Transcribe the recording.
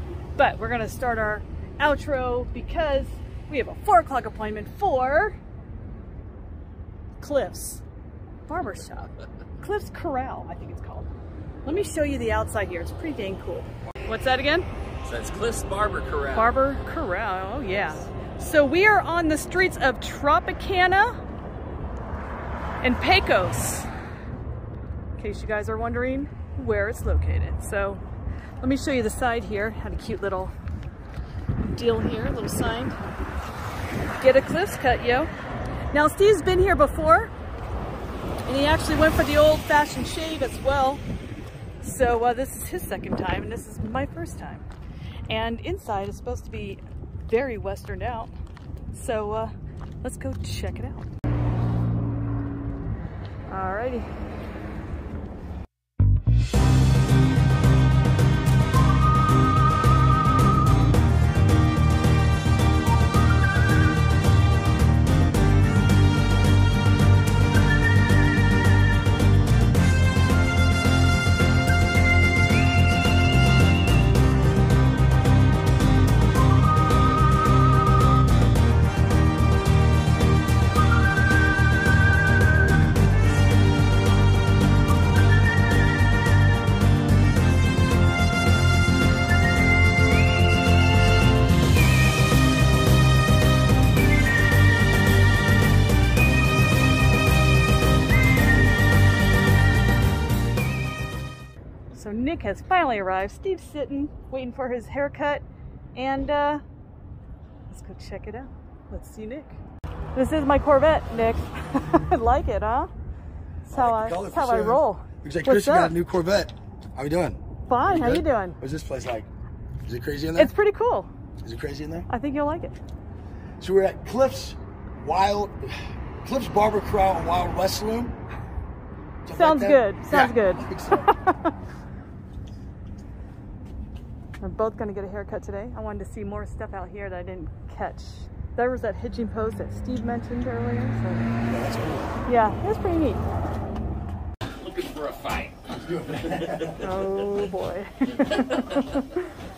But we're gonna start our outro because we have a four o'clock appointment for Cliff's Barbershop. Cliff's Corral, I think it's called. Let me show you the outside here. It's pretty dang cool. What's that again? So that's Cliff's Barber Corral. Barber Corral, oh yeah. So we are on the streets of Tropicana and Pecos. In case you guys are wondering where it's located. So let me show you the side here. Had a cute little deal here, little sign. Get a Cliff's cut, yo. Now Steve's been here before and he actually went for the old fashioned shave as well. So uh, this is his second time and this is my first time. And inside is supposed to be very westerned out. So uh, let's go check it out. Alrighty. Has finally arrived. Steve's sitting, waiting for his haircut, and uh, let's go check it out. Let's see Nick. This is my Corvette, Nick. I like it, huh? That's how I, Color that's for how I roll. Looks like Christian got a new Corvette. How you doing? Fine, how you doing? What's this place like? Is it crazy in there? It's pretty cool. Is it crazy in there? I think you'll like it. So we're at Cliff's Wild, Cliff's Barber Corral and Wild West Saloon. Sounds like good. Sounds Yeah, good. I think so. We're both gonna get a haircut today. I wanted to see more stuff out here that I didn't catch. There was that hitching post that Steve mentioned earlier. Yeah, that's cool. So yeah, it was pretty neat. Looking for a fight. Oh boy.